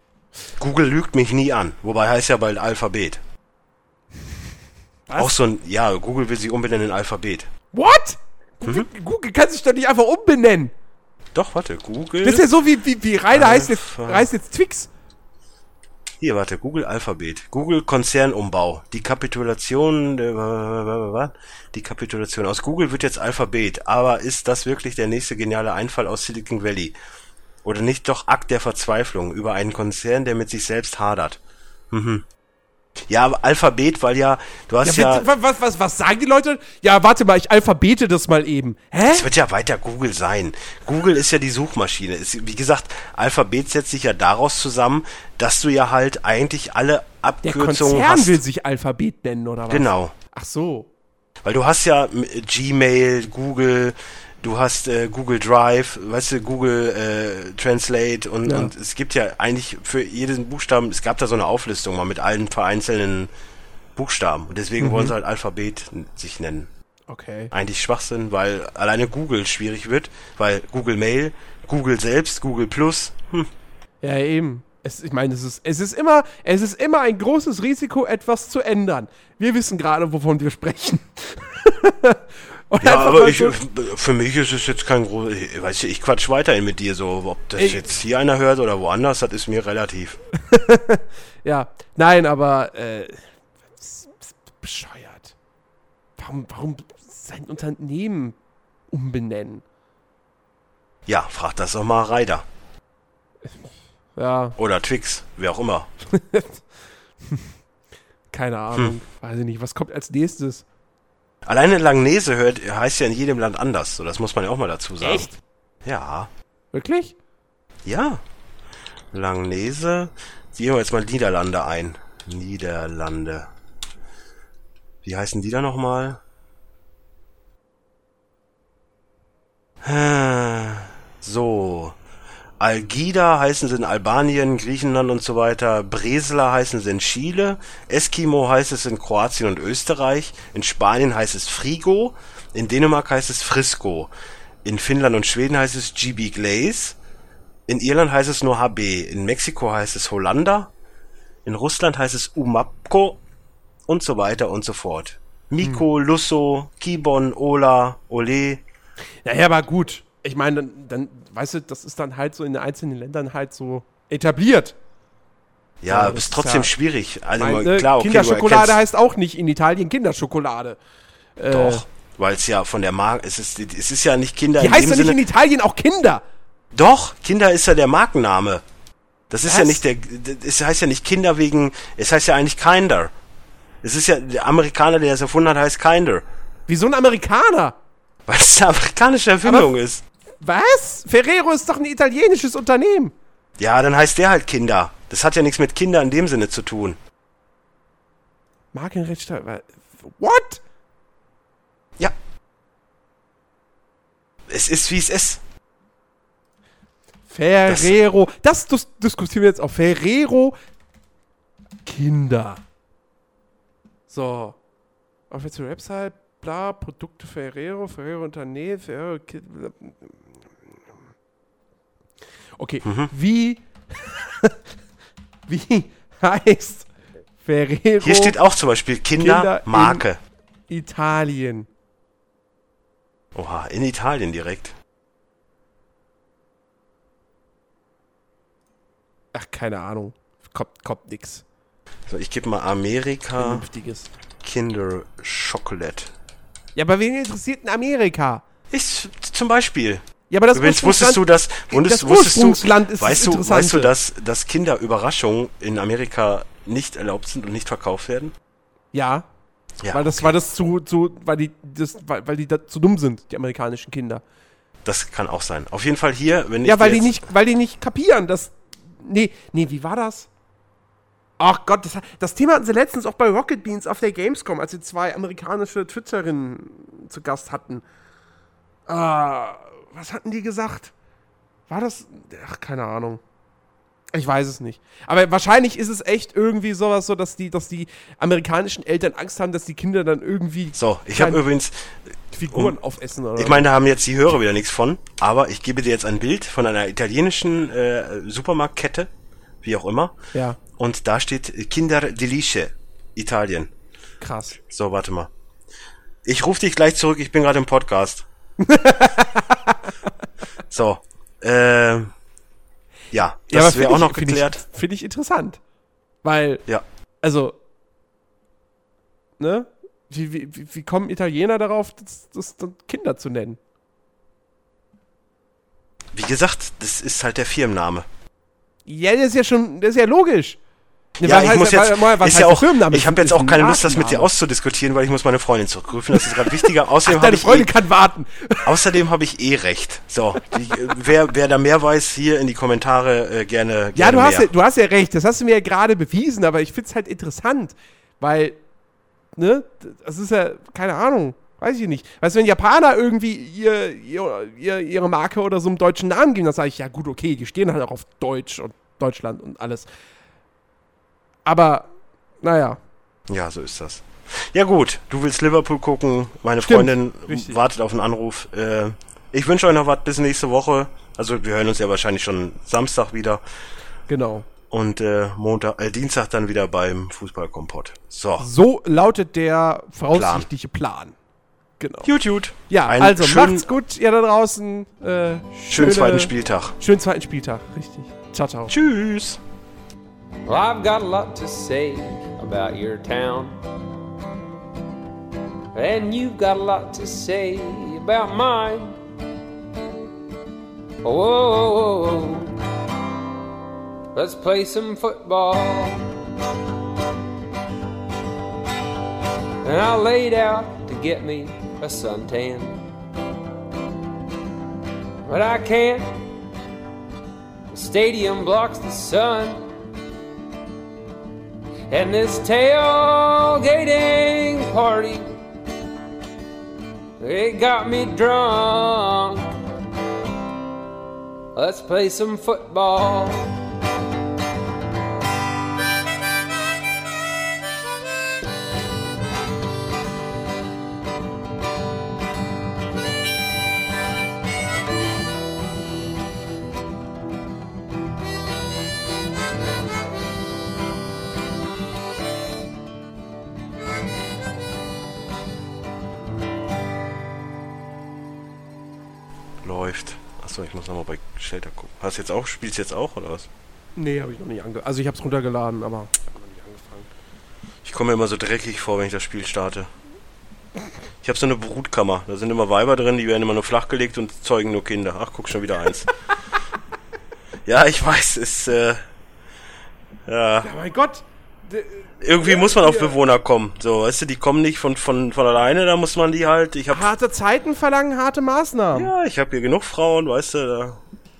Google lügt mich nie an, wobei heißt ja bald Alphabet. Was? Auch so ein, ja, Google will sich umbenennen in Alphabet. What? Mhm. Google kann sich doch nicht einfach umbenennen. Doch, warte, Google. Das ist ja so wie, wie, wie Rainer heißt jetzt, heißt jetzt Twix. Hier, warte, Google Alphabet. Google Konzernumbau. Die Kapitulation, äh, die Kapitulation aus Google wird jetzt Alphabet. Aber ist das wirklich der nächste geniale Einfall aus Silicon Valley? Oder nicht doch Akt der Verzweiflung über einen Konzern, der mit sich selbst hadert? Mhm. Ja, Alphabet, weil ja, du hast ja. ja was, was, was sagen die Leute? Ja, warte mal, ich alphabete das mal eben. Hä? Es wird ja weiter Google sein. Google ist ja die Suchmaschine. Ist, wie gesagt, Alphabet setzt sich ja daraus zusammen, dass du ja halt eigentlich alle Abkürzungen Der Konzern hast. will sich Alphabet nennen, oder was? Genau. Ach so. Weil du hast ja Gmail, Google, du hast äh, Google Drive, weißt du, Google äh, Translate und, ja. und es gibt ja eigentlich für jeden Buchstaben, es gab da so eine Auflistung mal mit allen vereinzelten Buchstaben und deswegen mhm. wollen sie halt Alphabet sich nennen. Okay. Eigentlich Schwachsinn, weil alleine Google schwierig wird, weil Google Mail, Google selbst, Google Plus, hm. Ja, eben. Es, ich meine, es ist, es ist immer, es ist immer ein großes Risiko, etwas zu ändern. Wir wissen gerade, wovon wir sprechen. ja, aber ich, für mich ist es jetzt kein groß, weißt du, ich quatsch weiterhin mit dir so, ob das ich, jetzt hier einer hört oder woanders, das ist mir relativ. ja, nein, aber äh, bescheuert. Warum, warum sein Unternehmen umbenennen? Ja, frag das doch mal Ryder. Ja. Oder Twix, wer auch immer. Keine Ahnung, hm. weiß ich nicht. Was kommt als nächstes? Alleine Langnese hört, heißt ja in jedem Land anders. So, das muss man ja auch mal dazu sagen. Echt? Ja. Wirklich? Ja. Langnese. Gehen wir jetzt mal Niederlande ein. Niederlande. Wie heißen die da nochmal? So. Algida heißen sie in Albanien, Griechenland und so weiter. Bresla heißen sie in Chile. Eskimo heißt es in Kroatien und Österreich. In Spanien heißt es Frigo. In Dänemark heißt es Frisco. In Finnland und Schweden heißt es GB Glaze. In Irland heißt es nur HB. In Mexiko heißt es Hollanda. In Russland heißt es Umapko. Und so weiter und so fort. Miko, hm. Lusso, Kibon, Ola, Ole. Naja, aber gut. Ich meine, dann, dann weißt du, das ist dann halt so in den einzelnen Ländern halt so etabliert. Ja, aber ist trotzdem ja, schwierig. Also meine, klar, okay, Kinderschokolade heißt auch nicht in Italien Kinderschokolade. Äh, Doch, äh, weil es ja von der Marke, es ist, es ist ja nicht Kinder. Die heißt ja nicht in Italien auch Kinder. Doch, Kinder ist ja der Markenname. Das ist Was? ja nicht der, es heißt ja nicht Kinder wegen, es heißt ja eigentlich Kinder. Es ist ja, der Amerikaner, der das erfunden hat, heißt Kinder. Wieso ein Amerikaner? Weil es eine amerikanische Erfindung Aber ist. Was? Ferrero ist doch ein italienisches Unternehmen. Ja, dann heißt der halt Kinder. Das hat ja nichts mit Kinder in dem Sinne zu tun. Markenrecht. What? Ja. Es ist, wie es ist. Ferrero. Das, das diskutieren wir jetzt auf. Ferrero Kinder. So. Auf jetzt die Website, bla, Produkte Ferrero, Ferrero Unternehmen, Ferrero Kinder. Okay, wie, wie heißt Ferrero Hier steht auch zum Beispiel Kinder Kindermarke. Italien? Oha, in Italien direkt. Ach, keine Ahnung. Kommt, kommt nix. So, ich gebe mal Amerika Vernünftiges. Kinder Chocolate. Ja, aber wen interessiert in Amerika? Ist zum Beispiel. Ja, aber das Übrigens wusstest du, Ursprungsland- dass das wusstest, wusstest du, Ursprungsland ist das weißt du, weißt du, dass, dass Kinderüberraschungen in Amerika nicht erlaubt sind und nicht verkauft werden? Ja, Ja, weil das, weil das zu, zu, weil die, das, weil, weil die da zu dumm sind, die amerikanischen Kinder. das kann auch sein. Auf jeden Fall hier, wenn Ja, ich weil dir die nicht, weil die nicht kapieren, dass, nee, nee, wie war das? Ach Gott, das, das Thema hatten sie letztens auch bei Rocket Beans auf der Gamescom, als sie zwei amerikanische Twitterinnen zu Gast hatten. Ah, was hatten die gesagt? War das, ach, keine Ahnung. Ich weiß es nicht. Aber wahrscheinlich ist es echt irgendwie sowas so, dass die, dass die amerikanischen Eltern Angst haben, dass die Kinder dann irgendwie So, ich habe übrigens, Figuren aufessen oder ich meine, da haben jetzt die Hörer wieder nichts von, aber ich gebe dir jetzt ein Bild von einer italienischen äh, Supermarktkette, wie auch immer, Ja, und da steht Kinder Delice, Italien. krass. So, warte mal. Ich rufe dich gleich zurück, ich bin gerade im Podcast. so, äh, ja, das aber wäre auch ich- noch geklärt. Finde ich interessant. Weil, Ja, also, ne? Wie, wie, wie- wie kommen Italiener darauf, das, das, das Kinder zu nennen? wie gesagt, das ist halt der Firmenname. Ja, das ist ja schon, das ist ja logisch. Ne, Ja, ich heißt- muss jetzt, was ist ja auch, Firmenname? ich habe jetzt auch keine Lust, das mit dir auszudiskutieren, weil ich muss meine Freundin zurückrufen. Das ist gerade wichtiger. Außerdem Ach, deine ich, Freundin eh, kann warten. außerdem habe ich eh recht. So, die, wer, wer da mehr weiß, hier in die Kommentare äh, gerne, gerne Ja, du hast mehr. ja, du hast ja recht, das hast du mir ja gerade bewiesen, aber ich finde es halt interessant, weil, ne, das ist ja, keine Ahnung, weiß ich nicht. Weißt du, wenn Japaner irgendwie ihr, ihr, ihr, ihre Marke oder so einen deutschen Namen geben, dann sage ich, ja gut, okay, die stehen halt auch auf Deutsch und Deutschland und alles. Aber, naja, Ja, so ist das. Ja gut, du willst Liverpool gucken, meine Stimmt, Freundin richtig. wartet auf einen Anruf. Äh, ich wünsche euch noch was bis nächste Woche. Also wir hören uns ja wahrscheinlich schon Samstag wieder genau. und äh, Montag, äh, Dienstag dann wieder beim Fußballkompott. So, So lautet der voraussichtliche Plan. Genau. gut, gut. Ja, Einen also schönen- macht's gut, ihr da draußen. Äh, Schönen schöne- zweiten Spieltag. Schönen zweiten Spieltag, richtig. Ciao, ciao. Tschüss. Well, I've got a lot to say about your town. And you've got a lot to say about mine. Whoa, let's play some football. And I laid out to get me a suntan. But I can't. The stadium blocks the sun. And this tailgating party, it got me drunk. Let's play some football. Shelter gucken. Hast du jetzt auch, spielst du jetzt auch oder was? Nee, habe ich noch nicht ange... Also ich habe es runtergeladen, aber hab angefangen. Ich komme mir immer so dreckig vor, wenn ich das Spiel starte. Ich habe so eine Brutkammer. Da sind immer Weiber drin, die werden immer nur flachgelegt und zeugen nur Kinder. Ach, guck schon wieder eins. ja, ich weiß, ist äh, ja, Ja, mein Gott. Irgendwie muss man auf Bewohner kommen. So, weißt du, die kommen nicht von von von alleine, da muss man die halt. Ich habe Harte Zeiten verlangen harte Maßnahmen. ja, ich habe hier genug Frauen, weißt du, da